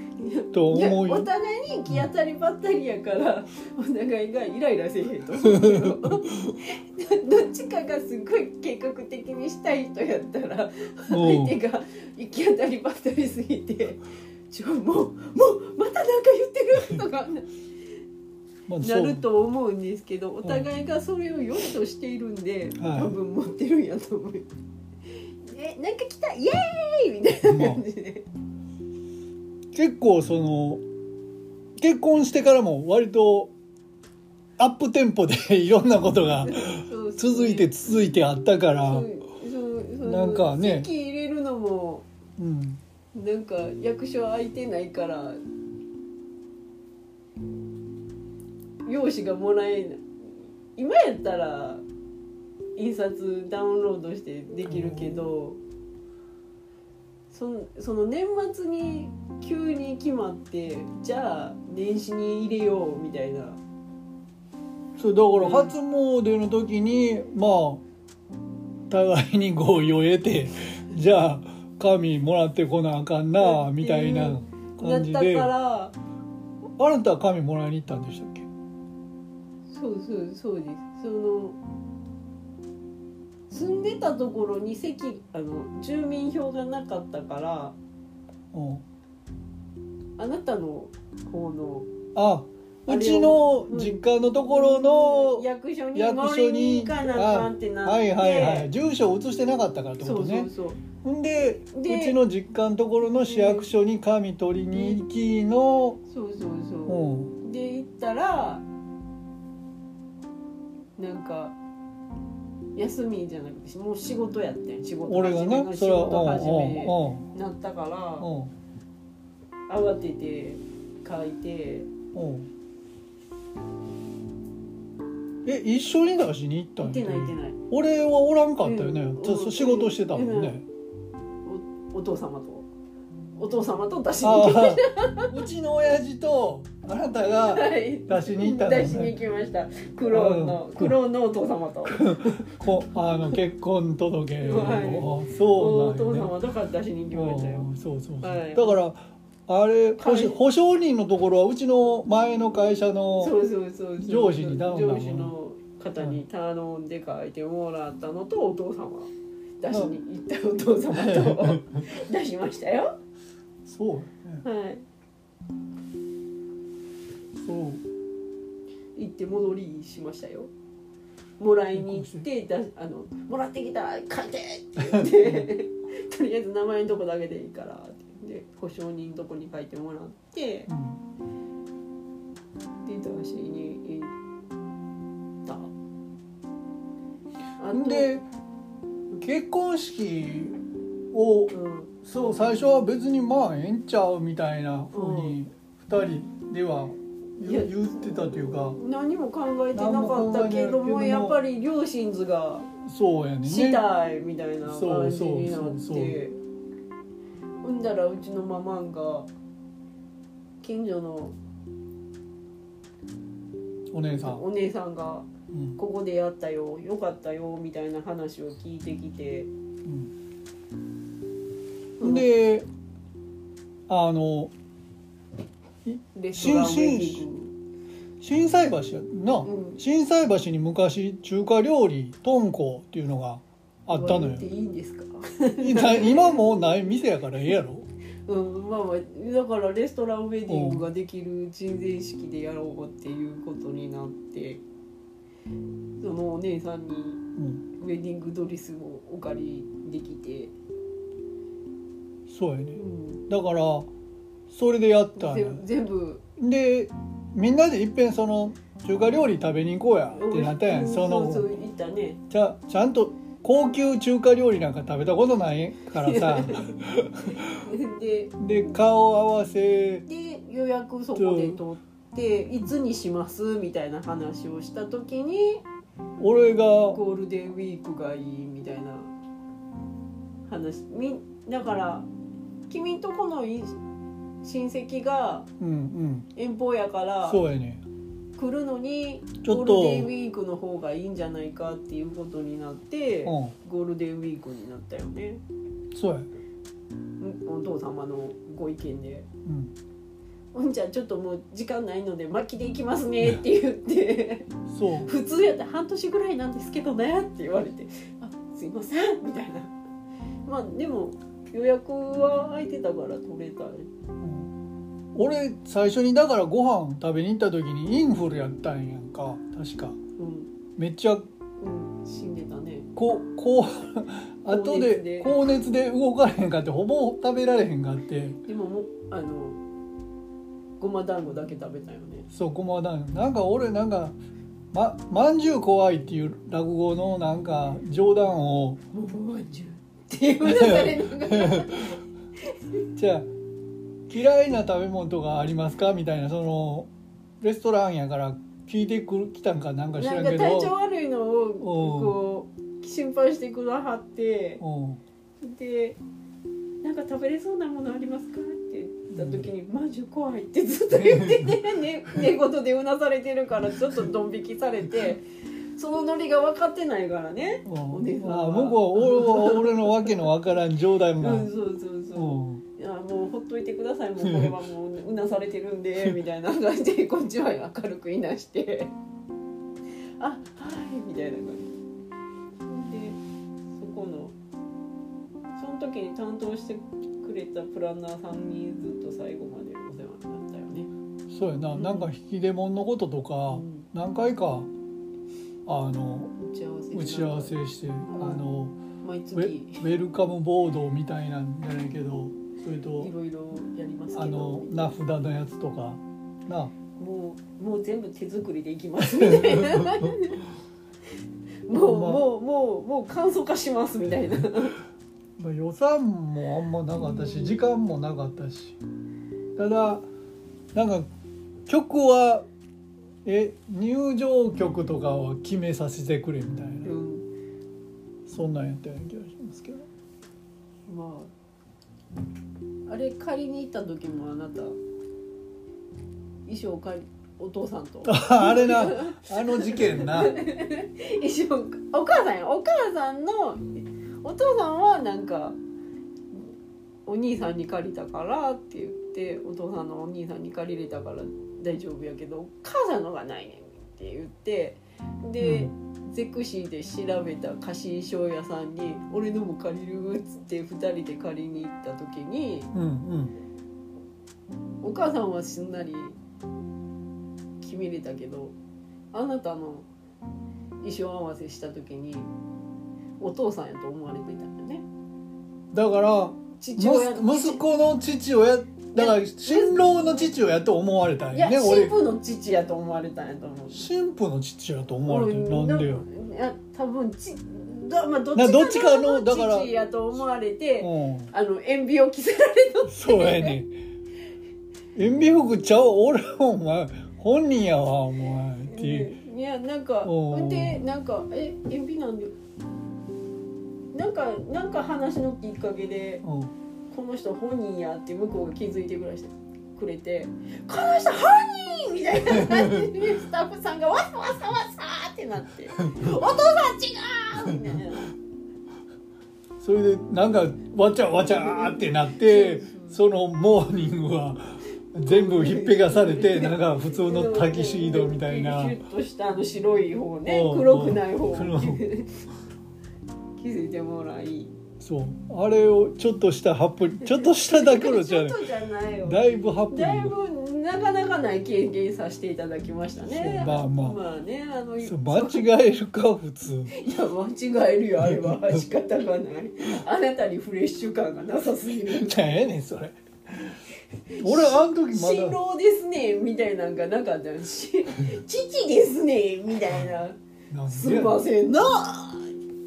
といや思うおよ互いに行き当たりばったりやからお互いがイライラせえへんと思うけ どどっちかがすごい計画的にしたい人やったらうん相手が行き当たりばったりすぎて「ちょもうもうまた何か言ってる!」とかまあなそうると思うんですけどお互いがそれを良いとしているんで、はい多分持ってるんやと思う。 えなんか来たイエーイみたいな感じで。結構その結婚してからも割とアップテンポでいろんなことがそうそう続いて続いてあったから、ななんかね籍入れるのもうん、なんか役所空いてないから用紙がもらえない今やったら印刷ダウンロードしてできるけどそのその年末に急に決まってじゃあ年始に入れようみたいなそれだから初詣の時にまあ互いに合意を得て じゃあ神もらってこなあかんなみたいななっ感じたであからなたは神もらいに行ったんでしたっけそうそうそうですその住んでたところに席あの住民票がなかったからうんあなたの方のあうちの実家のところの役所に役回所りにに行かなあかんってなってはいはいはい住所を移してなかったからってこそとうそねうそうんででうちの実家のところの市役所に紙取りに行きの、そうそううそん、うで行ったらなんか休みじゃなくてもう仕事やってん仕事俺が始めねそれ仕は事始めうなったからんうんうん慌てて書いてうんうんえ一緒に出しに行った行っんてやない行ってない俺はおらんかったよね、うんずっと仕事してたもんね、お父様とお父様と出しに行きましああ うちの親父とあなたたがはい 出しに行ったんだ出しにね行きましたクローンのうんクローンのお父様とこあの結婚届を、 はいあおそう父なんやね様とか出しに行きましたようんそうそうそう、はいだからあれ保はい証保証人のところはうちの前の会社そのうそうそうそう上司に頼んだもん上司の方に頼んで書いてもらったのとお父様出しに行ったお父様 と出しましたよ。そうやねはい。そう行って戻りしましたよ。もらいに行ってだあのもらってきた書いてって言って とりあえず名前のとこだけでいいからって言って保証人のとこに書いてもらってうんで出しに行った。あとで結婚式をうんそう最初は別にまあええんちゃうみたいなふうに2人では言いや言ってたというか何も考えてなかったけどもやっぱり両親図がそうやねんしねたいみたいな感じになそうそうっそうてほんだらうちのママンが近所のお姉さん、お姉さんがうん「ここでやったよよかったよ」みたいな話を聞いてきてうん、であのレストランへ行新心斎橋やな、く、うん、心斎橋に昔中華料理豚骨っていうのがあったのよ言ていいんですかな今もうない店やからええやろうんまあまあだからレストランウェディングができる人前式でやろうっていうことになってそのお姉さんにうんウェディングドレスをお借りできて、そうやねうん、だからそれでやったんぜや全部でみんなでいっぺんその中華料理食べに行こうやってなったやんうんそのそうそう言ったねちゃちゃんと高級中華料理なんか食べたことないからさでで顔合わせで予約そこで取っていつにしますみたいな話をした時に俺がゴールデンウィークがいいみたいな話みだから君んとこのい親戚がうんうん遠方やからそうやね来るのにちょっゴールとデンウィークの方がいいんじゃないかっていうことになって。うゴールデンウィークになったよねんそうや、んお父様のご意見でうん、 「うんちゃんちょっともう時間ないので巻きで行きますね」って言ってそう「普通やったら半年ぐらいなんですけどね」って言われて「あすいません」みたいなまあでも予約は空いてたから取れた俺最初にだからご飯食べに行った時にインフルやったんやんか確かうんめっちゃうん死んでたねここう高熱後でで高熱で動かれへんかってほぼ食べられへんかってでももうあのごま団子だけ食べたよねそこまだなんか俺なんかままんじゅう怖いっていう落語のなんか冗談を「もうまんじゅう」っていうのされながらじゃあ嫌いな食べ物とかありますかみたいなそのレストランやから聞いてくる来たんか なんか知ならんんかけど体調悪いのをこう心配してくだはってうんで「なんか食べれそうなものありますか?」って言った時に「マジ怖い」ってずっと言ってて、ね、 寝言でうなされてるからちょっとドン引きされてそのノリが分かってないからね。お姉さんはあ向こう俺俺のわけのわからん冗う談んが、うそうそうそんういやもうほっといてくださいもうこれはもううなされてるんで みたいな感じでこっちは明るくいなして「あはい」みたいな感じでそこのその時に担当してくれたプランナーさんにずっと最後までお世話になったよね。そうやななんか引き出物のこととかうん何回かあの打ち合わせ打ち合わせしてあの毎ウェ月ウェルカムボードみたいなんじゃないけどそれといろいろやりますあけのど名札のやつとかなもうもう全部手作りでいきますみたいなもうもうもうもう簡素化しますみたいなまあ予算もあんまなかったし時間もなかったしただなんか曲はえ入場曲とかは決めさせてくれみたいな、うんそんなんやったような気がしますけど まああれ借りに行った時もあなた衣装借りお父さんとあれなあの事件 な衣装お母さんやお母さんのお父さんはなんかお兄さんに借りたからって言ってお父さんのお兄さんに借りれたから大丈夫やけどお母さんのがないねんって言ってで、うゼクシーで調べた貸衣装屋さんに「俺のも借りる」っつって2人で借りに行った時にうんお母さんはすんなり決めれたけどあなたの衣装合わせした時にお父さんやと思われてたんだよねうんだから父親息息子の父親だから新郎の父親と思われたんいややね新俺婦の父やと思われたんやと思う新婦の父親と思われてるなんでよ、いや多分ちど,、まあ、どなどっっちちかかののだから父やと思われて、うあの塩ビを着せられとっん、てそうやね塩ビ服ちゃう俺はお前本人やわお前っていううんいやなんかおーほんでなんかえ塩ビなんでなんかなんか話のきっかけでうんこの人本人やって向こうが気づいてくれしてくれて「この人本人!」みたいな感じで スタッフさんがわさわさわさってなって「お父さん違う!」みたいな。それでなんかわちゃわちゃってなってそのモーニングは全部ひっぺがされてなんか普通のタキシードみたいなシュッとしたあの白い方ねうん黒くない方黒 気づいてもらいそうあれをちょっとしたハプニちょっとしただけのじゃないちょっとじゃないよだいぶハプニだいングぶなかなかない経験させていただきましたねそうまあまあねあのそう間違えるか普通いや間違えるよあれは 仕方がないあなたにフレッシュ感がなさすぎる なんやねんそれ俺あの時ま新だ郎ですねみたいなんかなかったし父ですねみたいななんすでいやませんな